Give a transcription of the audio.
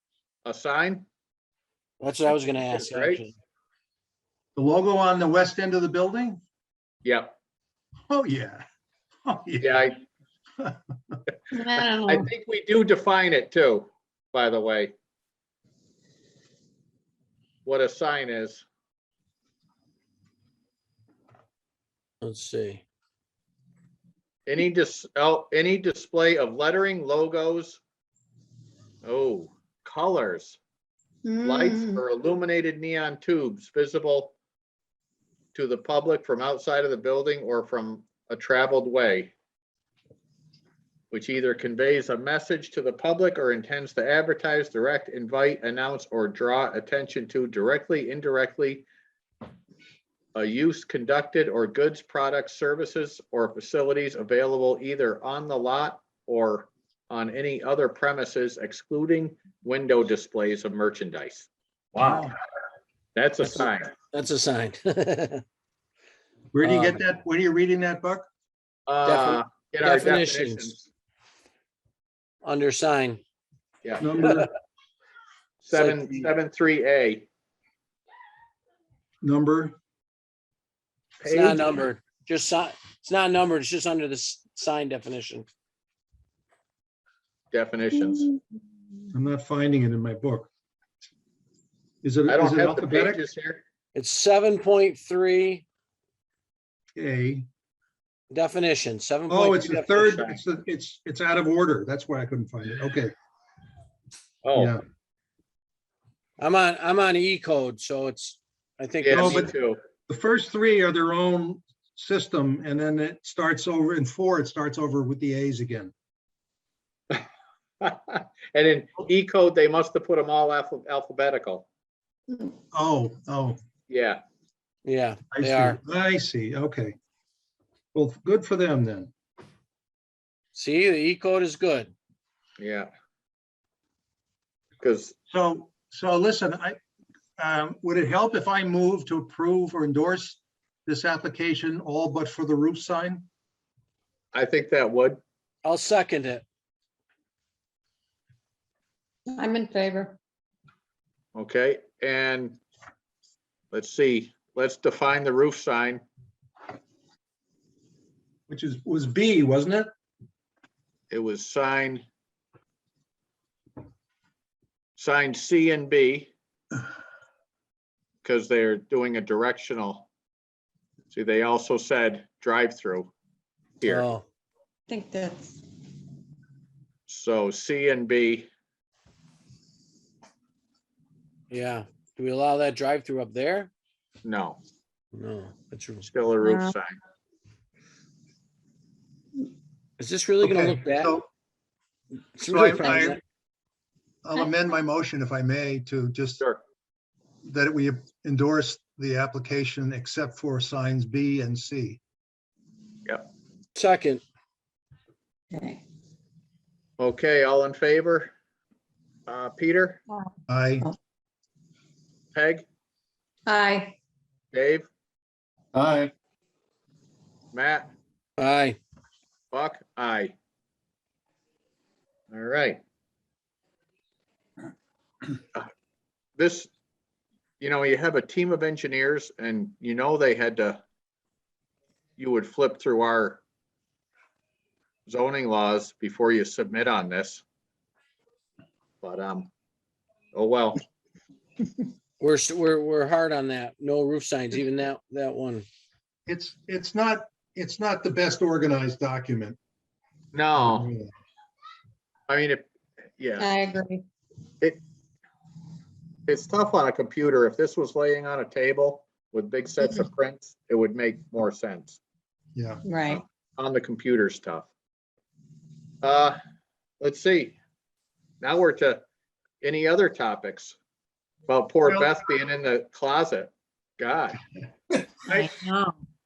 A sign? That's what I was gonna ask, Right? actually. The logo on the west end of the building? Yeah, Oh, yeah. Oh, yeah. yeah, I, I don't I know. think we do define it too, by the way. What a sign is. Let's see. Any dis, oh, any display of lettering, logos. Oh, colors, lights Mm. or illuminated neon tubes visible to the public from outside of the building or from a traveled way. Which either conveys a message to the public or intends to advertise, direct, invite, announce, or draw attention to directly, indirectly, a use conducted or goods, products, services, or facilities available either on the lot or on any other premises excluding window displays of merchandise. Wow. That's a That's a- sign. That's a sign. Where do you Um, get that? Where are you reading that, Buck? Uh, in our definitions. definitions, Under sign. yeah, Number, seven, It's like the- seven, three A. number, It's not numbered, just sign, it's not numbered, it's just under the s- sign definition. Definitions. I'm not finding it in my book. Is it, I is don't it have the alphabetic? pages here. It's seven point three A, definition, seven. oh, it's the third, definition. it's, the- it's, it's out of order. That's why I couldn't find it. Okay, Oh, yeah. I'm on, I'm on E code, so it's, I think, yeah, No, me but- too. The first three are their own system and then it starts over in four, it starts over with the A's again. And in E code, they must have put them all alpha- alphabetical. Oh, oh. Yeah. yeah, I They see. are. I see, okay. Well, good for them then. see, the E code is good. Yeah. Because, So, so listen, I, um, would it help if I move to approve or endorse this application all but for the roof sign? I think that would, I'll second it. I'm in favor. okay, and let's see, let's define the roof sign. Which is, was B, wasn't it? It was sign sign C and B because they're doing a directional. See, they also said drive-through here, Oh, I think that's, so C and B, yeah. Do we allow that drive-through up there? no, No, it's, still a roof No. sign. is this really gonna look Okay, bad? so- It's so really I- probably I- not. I'll amend my motion if I may to just Sure. that we endorse the application except for signs B and C. Second, okay. Okay, all in favor? Uh, Peter, I, Peg, Aye. Dave, Aye, Matt? aye. Buck, aye. All right. Uh, This, you know, you have a team of engineers and you know they had to, you would flip through our zoning laws before you submit on this. But, um, oh, well, We're, s- we're, we're hard on that. No roof signs, even that, that one. it's, it's not, it's not the best organized document. no, I mean, if, yeah, I agree. it's tough on a computer. If this was laying on a table with big sets of prints, it would make more sense. Yeah. Right. on the computer stuff. Uh, let's see. Now we're to any other topics about poor Well- Beth being in the closet. God, I- I know.